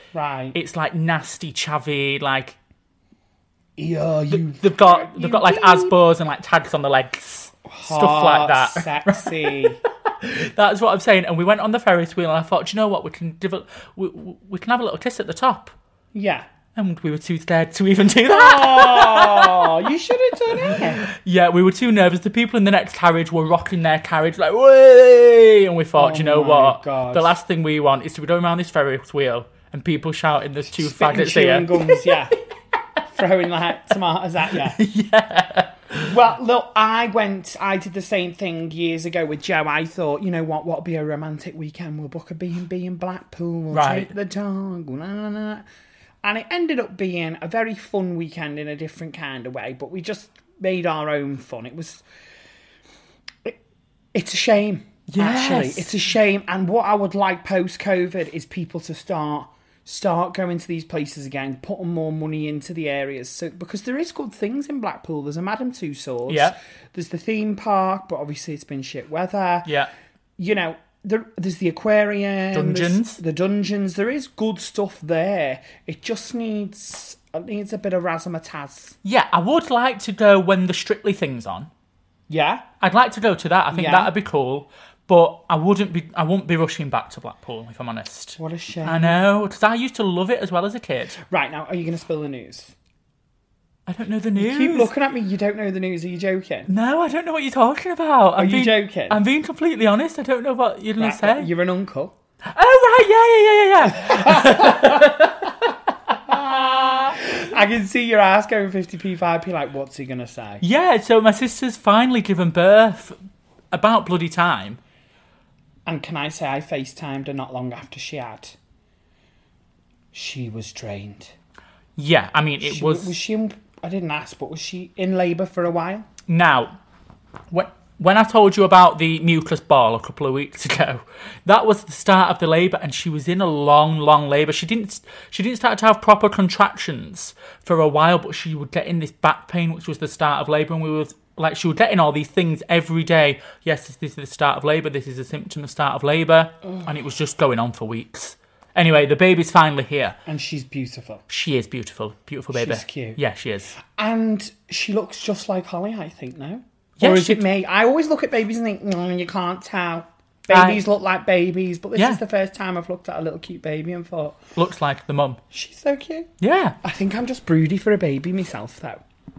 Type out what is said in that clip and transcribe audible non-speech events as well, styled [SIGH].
Right. It's like nasty chavvy. Like yeah, you they've got You they've got like weeb. asbos and like tags on the legs, stuff like hot, [LAUGHS] that. Sexy. That's what I'm saying. And we went on the Ferris wheel, and I thought, do you know what? We can develop. We, we we can have a little kiss at the top. yeah. And we were too scared to even do that. Oh, you should have done it. Yeah, we were too nervous. The people in the next carriage were rocking their carriage like, way! And we thought, Oh do you know my what? God. The last thing we want is to be going around this Ferris wheel and people shouting, there's two Spitting faggots here. chewing gums, yeah. [LAUGHS] Throwing like tomatoes at [LAUGHS] you. Yeah. Well, look, I went, I did the same thing years ago with Joe. I thought, you know what, what'll be a romantic weekend? We'll book a B&B in Blackpool. We'll Right. take the dog. la, la, la. And it ended up being a very fun weekend in a different kind of way, but we just made our own fun. It was, it, it's a shame. Actually, Yes. it's a shame. And what I would like post COVID is people to start start going to these places again, putting more money into the areas. So because there is good things in Blackpool. There's a Madame Two Swords. Yeah. There's the theme park, but obviously it's been shit weather. Yeah. You know, there, there's the aquarium, there's Dungeons. the dungeons. There is good stuff there. It just needs it needs a bit of razzmatazz. Yeah, I would like to go when the Strictly thing's on. Yeah. I'd like to go to that. I think Yeah. that'd be cool. But I wouldn't be. I wouldn't be rushing back to Blackpool if I'm honest. What a shame. I know because I used to love it as well as a kid. Right now, are you going to spill the news? I don't know the news. Keep looking at me. You don't know the news. Are you joking? No, I don't know what you're talking about. I'm you being, joking? I'm being completely honest. I don't know what you're gonna Right, say. You're an uncle. Oh right, yeah, yeah, yeah, [LAUGHS] yeah, yeah. I can see your ass going 50p, 5p. Like, what's he going to say? yeah. So my sister's finally given birth about bloody time. And can I say, I FaceTimed her not long after she had. She was drained. Yeah, I mean it She- was, was she in, I didn't ask, but was she in labour for a while? now. When when I told you about the mucus ball a couple of weeks [LAUGHS] ago, that was the start of the labour, and she was in a long, long labour. She didn't she didn't start to have proper contractions for a while, but she would get in this back pain, which was the start of labour, and we were like she was getting all these things every day. Yes, this, this is the start of labour. This is a symptom of start of labour, and it was just going on for weeks. Anyway, the baby's finally here. And she's beautiful. She is beautiful, beautiful baby. She's cute. Yeah, she is. And she looks just like Holly, I think, now. Yeah, or is she- it me? I always look at babies and think, mm, you can't tell. Babies look like babies, but this Yeah. is the first time I've looked at a little cute baby and thought, Looks like the mum. she's so cute. Yeah. I think I'm just broody for a baby myself, though.